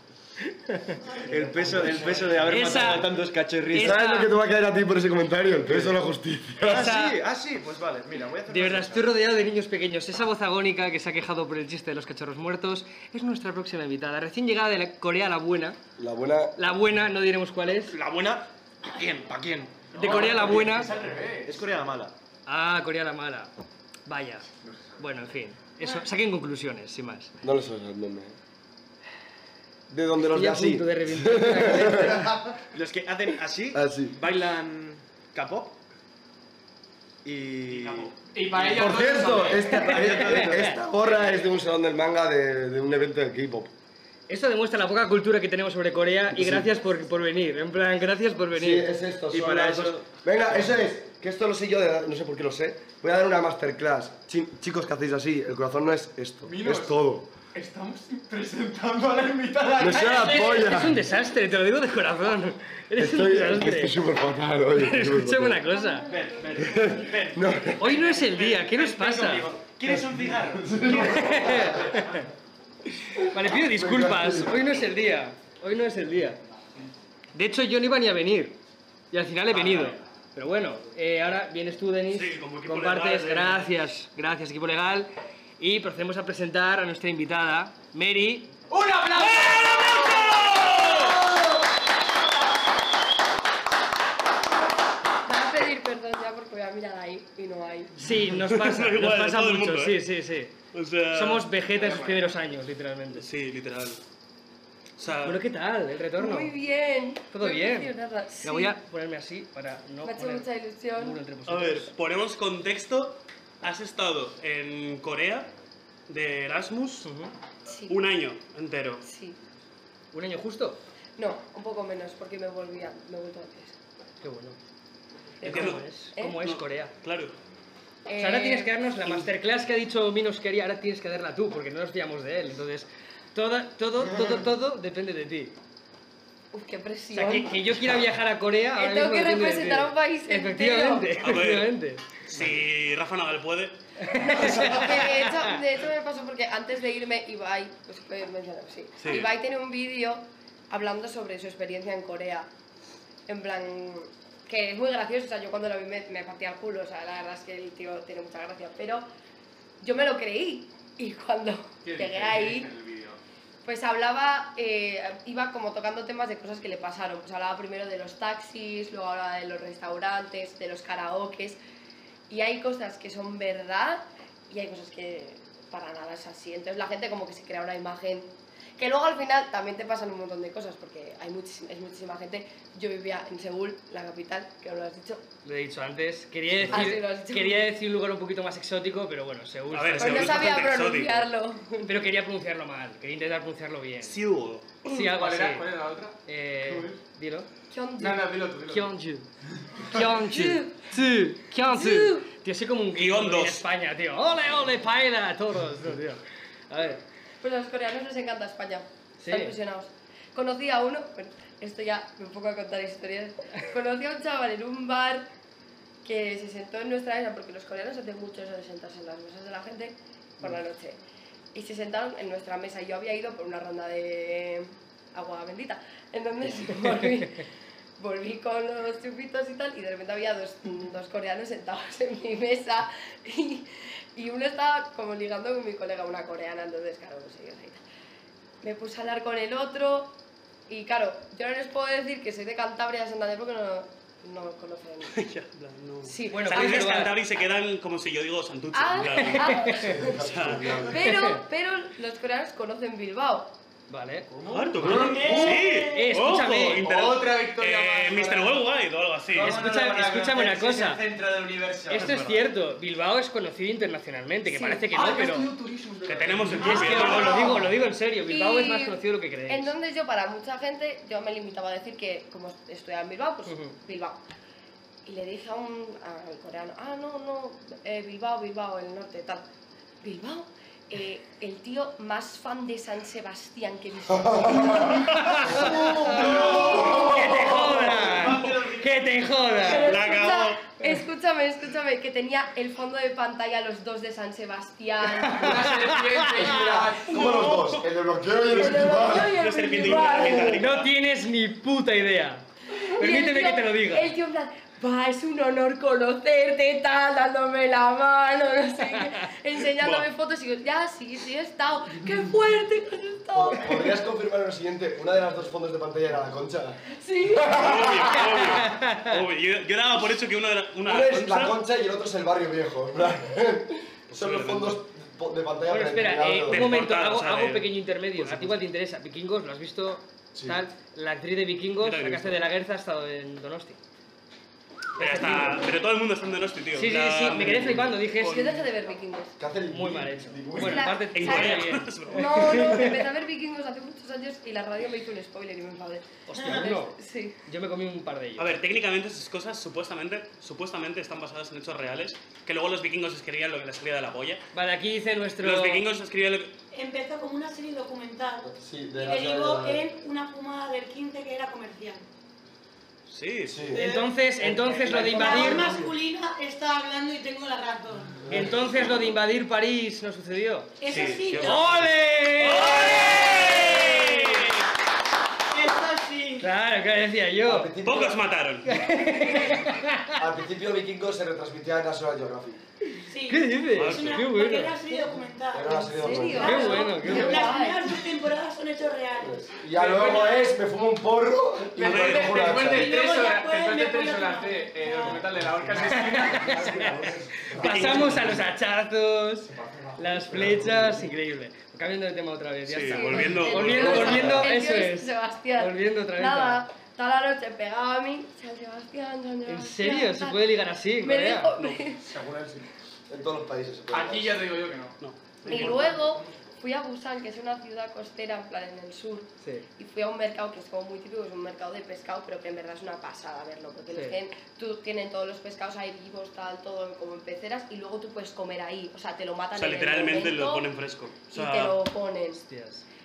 el, peso, el peso de haber Esa- matado a tantos cachorritos. esa- ¿Sabes lo que te va a caer a ti por ese comentario? El peso de la justicia. Ah, esa- sí, ah, sí, pues vale, mira, voy a hacer. de una verdad, cosa. estoy rodeado de niños pequeños. Esa voz agónica que se ha quejado por el chiste de los cachorros muertos es nuestra próxima invitada, recién llegada de la Corea la Buena. La buena. La Buena, no diremos cuál es. La buena. ¿Para quién? ¿Para quién? De Corea la Buena. Es al revés. Es Corea la mala. Ah, Corea la Mala. Vaya. Bueno, en fin. Eso, saquen conclusiones, sin más. No lo sabes el nombre. De donde los Estoy de a así. punto de reventar la cabeza. Los que hacen así, Así. bailan K-pop. Y. Y para ella Por todo cierto, eso- esta, esta gorra es de un salón del manga de, de un evento de K-pop. Esto demuestra la poca cultura que tenemos sobre Corea y gracias por, por venir. En plan, gracias por Sí, venir. es esto. Y son para las eso- dos- Venga, eso es. Que esto lo sé yo, de- no sé por qué lo sé. Voy a dar una masterclass. Chi- chicos, que hacéis así? El corazón no es esto, Minos. es todo. Estamos presentando a la invitada. Me suena la Ah, Es- polla. Es un desastre, te lo digo de corazón. Eres un Estoy, estoy desastre. súper fatal hoy. estoy súper fatal. Escúchame una cosa. Ven, ven, ven. No, Hoy no es el día, ¿qué nos pasa? ¿Quieres un cigarro? Vale, pido disculpas. Hoy no es el día. Hoy no es el día. De hecho, yo no iba ni a venir. Y al final he venido. Pero bueno, eh, ahora vienes tú, Denis. Sí, como equipo compartes. legal, eh. gracias, gracias, equipo legal. Y procedemos a presentar a nuestra invitada, Mary. ¡Un aplauso! Van a pedir perdón ya porque voy a mirar ahí y no hay. Sí, nos pasa, Da nos igual, a pasa todo el mucho. mundo, Sí, ¿eh? Ah. sí, sí. O sea. Somos Vegeta en sus primeros años, literalmente. Sí, literal. O sea. Bueno, ¿qué tal? ¿El retorno? Muy bien. ¿Todo Muy bien? emocionada, sí. La voy a ponerme así para no Me ha hecho poner mucha muro ilusión. entre A vosotros. ver, ponemos contexto. Has estado en Corea de Erasmus Ujú. Sí. un año entero. Sí. ¿Un año justo? No, un poco menos porque me volví a, ¿Eh? me he vuelto antes. Qué bueno. Entiendo. ¿Cómo es? ¿Cómo es No. Corea? Claro. O sea, ahora Eh, tienes que darnos la masterclass que ha dicho Minos quería, ahora tienes que darla tú, porque no nos fiamos de él. Entonces, toda- todo, todo, todo depende de ti. Uf, qué O presión. sea, que, que yo quiera viajar a Corea. Eh, ahora tengo mismo que depende de representar ti. a un país entero. Efectivamente, A ver. efectivamente. Si Rafa Nadal puede. Que de, hecho, de hecho me pasó porque antes de irme, Ibai, pues, eh, menciono, sí. Sí. Ibai tiene un vídeo hablando sobre su experiencia en Corea. En plan, que es muy gracioso, o sea, yo cuando lo vi me, me partía el culo, o sea, la verdad es que el tío tiene mucha gracia, pero yo me lo creí y cuando ¿Qué llegué dice- ahí... qué dice en el vídeo? Pues hablaba, eh, iba como tocando temas de cosas que le pasaron. Pues hablaba primero de los taxis, luego hablaba de los restaurantes, de los karaokes. Y hay cosas que son verdad y hay cosas que para nada es así. Entonces la gente como que se crea una imagen. Que luego al final también te pasan un montón de cosas porque hay muchísima, es muchísima gente. Yo vivía en Seúl, la capital, que no lo has dicho. Lo he dicho antes. Quería Ah, sí, decir, lo has dicho. quería decir un lugar un poquito más exótico, pero bueno, seguro. A ver, Pues Seúl no es sabía bastante exótico. pronunciarlo. Pero quería pronunciarlo mal, quería intentar pronunciarlo bien. Sí, Seúl. algo ¿Cuál así. era, ¿Cuál era la otra? Eh, ¿Cómo es? dilo. Kyongju. No, no, dilo tú, dilo tú. Kyongju. Kyongju. Tsu. Kyongju. Tsu. Tío, soy como un Guión en dos. España, tío. Ole, ole, paila, todos, no, tío. A ver. Pues a los coreanos les encanta España. Sí. Están impresionados. Conocí a uno, bueno, esto ya me pongo a contar historias. Conocí a un chaval en un bar que se sentó en nuestra mesa, porque los coreanos hacen mucho eso de sentarse en las mesas de la gente por la noche. Y se sentaron en nuestra mesa. Yo había ido por una ronda de agua bendita. Entonces volví, volví con los chupitos y tal, y de repente había dos, dos coreanos sentados en mi mesa. Y, y uno estaba como ligando con mi colega, una coreana, entonces, claro, pues ellos ahí me puse a hablar con el otro y claro, yo no les puedo decir que soy de Cantabria de Santander porque no, no conocen. Ya, en plan, no. Sí, Bueno, Salen de pero- Cantabria y se quedan como si yo digo Santucho. Ah, en plan. ah, O sea, pero, pero los coreanos conocen Bilbao. Vale. Harto, claro. Sí. escúchame. Ojo, inter- Otra victoria Eh, más. Mr. Worldwide o algo así. Vámonos Escucha- para escúchame una Este conocer si es cosa. el centro del universo. Esto es verdad. cierto. Bilbao es conocido internacionalmente, que Sí. parece que Ah, no, yo pero. estudio turismo, Que tenemos el Ah, Es que propio. os lo digo, os lo digo en serio. Bilbao Y- es más conocido de lo que creéis. Entonces yo para mucha gente, yo me limitaba a decir que como estudiaba en Bilbao, pues Ujú. Bilbao. Y le dije a un al coreano, ah, no, no, eh, Bilbao, Bilbao, el norte, tal. Bilbao, eh, el tío más fan de San Sebastián que he visto. ¡Que te jodan! ¡Que te jodan! Pero La acabó. escúchame, escúchame, que tenía el fondo de pantalla los dos de San Sebastián. Una serpiente y una- ¿Cómo los dos? El de bloqueo y el Pero de lo vio y Una el serpiente principal. inglesa. No tienes ni puta idea. Y el Permíteme tío- que te lo diga. El tío en plan, va, es un honor conocerte, tal, dándome la mano, no sé qué, enseñándome fotos y yo, ya, sí, sí he estado, qué fuerte que has estado. ¿Podrías confirmar lo siguiente? Una de las dos fondos de pantalla era la concha. Sí, Obvio, obvio, obvio. Yo, yo daba por hecho que una, de la- una Una es la concha- concha y el otro es el barrio viejo. en plan. Son los fondos po- de pantalla Bueno, espera, eh, predeterminados. un momento, portal, o hago, sea, hago un de- pequeño intermedio. ¿A ti igual te interesa? ¿Vikingos? ¿Lo has visto? Sí. Tal, la actriz de Yo Vikingos, la he la casa visto. de la Guerza, ha estado en Donosti. Pero, hasta- pero todo el mundo está en Donosti, tío. Sí, sí, La- sí, me quedé flipando, dije yo dejé es de ver vikingos. Catherine muy Bigelow. mal hecho. Ningún- Bueno, La- aparte, En vale, Corea. bien. No, no, empecé a ver vikingos hace muchos años y la radio me hizo un spoiler y me enfadé. Hostia, uno. Sí. Yo me comí un par de ellos. A ver, técnicamente esas cosas supuestamente, supuestamente están basadas en hechos reales, que luego los vikingos escribían lo que les salía de la polla. Vale, aquí dice nuestro. Los vikingos escribían lo que... Empezó como una serie documental Sí, y de la derivó de la- en una fumada del 15 que era comercial. Sí, Sí. sí. Entonces, Eh, entonces lo de La voz invadir. masculina está hablando y tengo la razón. eh. Entonces lo de invadir París no sucedió. Eso Sí, sí, sí. yo- ¡Ole! eso sí. Claro, claro, decía Al yo. principio- Pocos mataron. Al principio Vikingo se retransmitía en National Geographic. Sí. ¿Qué dices? Es una, Qué Porque bueno. era serie documental. Era una serie ¿En serio? documental. Qué bueno, qué bueno. Las primeras dos temporadas son hechos reales. Y ya luego es, me fumo un porro y me Después de- cojo una después de Y luego tres ya horas- después pueden- de tres ya pueden horas de tomar. eh, documental de la horca asesina. hacha. Pasamos a los hachazos, las flechas, increíble. Cambiando de tema otra vez, ya Sí, está. volviendo- volviendo, volviendo, El tío eso de es. Sebastián. Volviendo otra vez Nada, toda la noche pegaba a mí, San Sebastián, San Sebastián. ¿En serio? ¿Se tal. puede ligar así? en Me Corea? dejó- Seguro que sí. En todos los países. se puede. Aquí ya te digo yo que no. No. Y luego fui a Busan, que es una ciudad costera, en plan en el sur, Sí. y fui a un mercado que es como muy típico, es un mercado de pescado, pero que en verdad es una pasada verlo, porque los Sí. tienen, tú, tienen todos los pescados ahí vivos, tal, todo como en peceras, y luego tú puedes comer ahí, o sea, te lo matan O sea, en el literalmente momento lo ponen fresco. O y te sea, lo ponen. Hostias.